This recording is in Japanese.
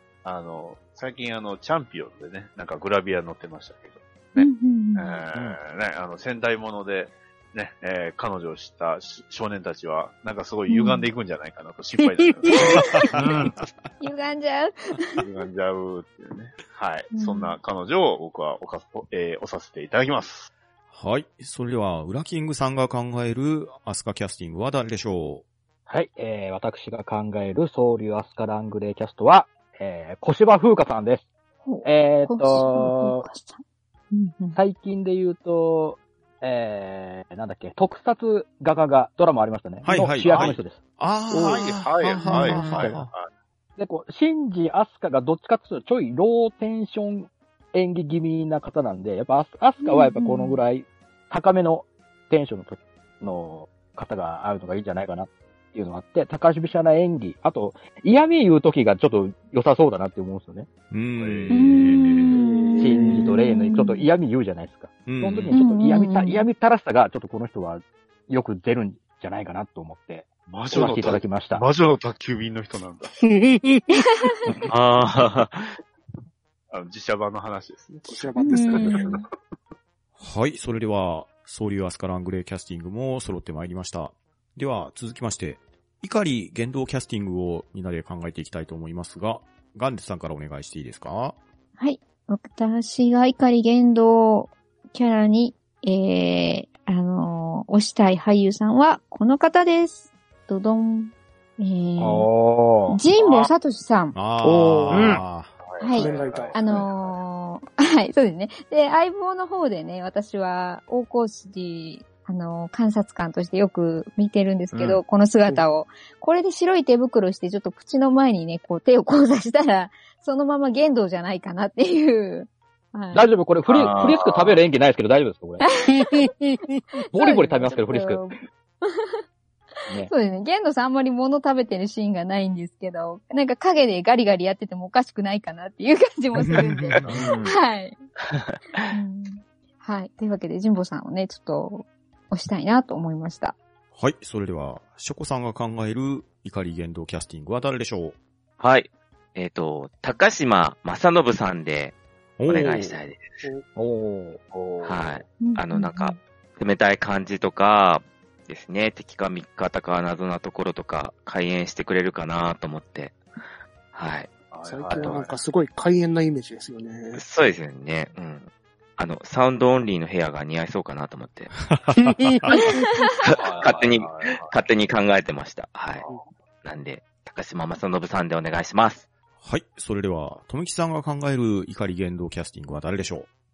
あの、最近あの、チャンピオンでね、なんかグラビア載ってましたけど、うねんうんえーね、あの、仙台もので、ね、えー彼女を知ったし少年たちは、なんかすごい歪んでいくんじゃないかなと心配になり ます。歪んじゃう。歪んじゃうっていうね。はい。うんそんな彼女を僕はおか、おえー、おさせていただきます。はい。それでは、ウラキングさんが考えるアスカキャスティングは誰でしょはい。えー、私が考える総流アスカラングレーキャストは、えー、小芝風花さんです。えーっと、うんうん最近で言うと、えー、なんだっけ、特撮画家がドラマありましたね。はいはいの主役の人です。うああ、はい、はい、はい、はい。はいで、こう、シンジ、アスカがどっちかっていうと、ちょいローテンション演技気味な方なんで、やっぱアスアスカはやっぱこのぐらい高めのテンションのとの方があるのがいいんじゃないかなっていうのがあって、高橋美写な演技、あと、嫌味言う時がちょっと良さそうだなって思うんですよね。うー。うんんシンジとレイのちょっと嫌味言うじゃないですか。うそんの時にちょっと嫌味た、うん嫌味たらしさがちょっとこの人はよく出るんじゃないかなと思って、魔お書きいただきました。魔女の宅急便の人なんだ。ああ。あの、自社版の話ですね。こちら版ですうんはい。それでは、総流アスカラングレーキャスティングも揃ってまいりました。では、続きまして、碇言動キャスティングをみんなで考えていきたいと思いますが、ガンデスさんからお願いしていいですかはい。私が怒り言動キャラに、えー、あのー、推したい俳優さんは、この方です。ドドン。えー、おー。神保聡さん。あおあ、はいあのー、 はい、そうですね。で、相棒の方でね、私は、大河内あのー、観察官としてよく見てるんですけど、この姿を、これで白い手袋して、ちょっと口の前にね、こう手を交差したら、そのまま言動じゃないかなっていう。はい大丈夫これフリ、あーフリスク食べる演技ないですけど大丈夫ですかこれ。 ボリボリ食べますけど、フリスク。ね。そうですね。ゲンドさんあんまり物食べてるシーンがないんですけど、なんか影でガリガリやっててもおかしくないかなっていう感じもするんで。はい、うんはい。というわけで、ジンボさんをね、ちょっと押したいなと思いました。はい。それでは、ショコさんが考える怒り言動キャスティングは誰でしょはい。えっ、と、高島正信さんでうお願いしたいです。おー。はい。うんあのなんか冷たい感じとか、ですね、敵か味方か謎なところとか、開演してくれるかなと思って。はい。最はい近はなんはいかすごい開演なイメージですよね。そうですよね。うん。あの、サウンドオンリーの部屋が似合いそうかなと思 って、勝手にはいはいはい勝手に考えてました。はい。なんで、高島正信さんでお願いします。はい。それでは、とめきさんが考える怒り言動キャスティングは誰でしょ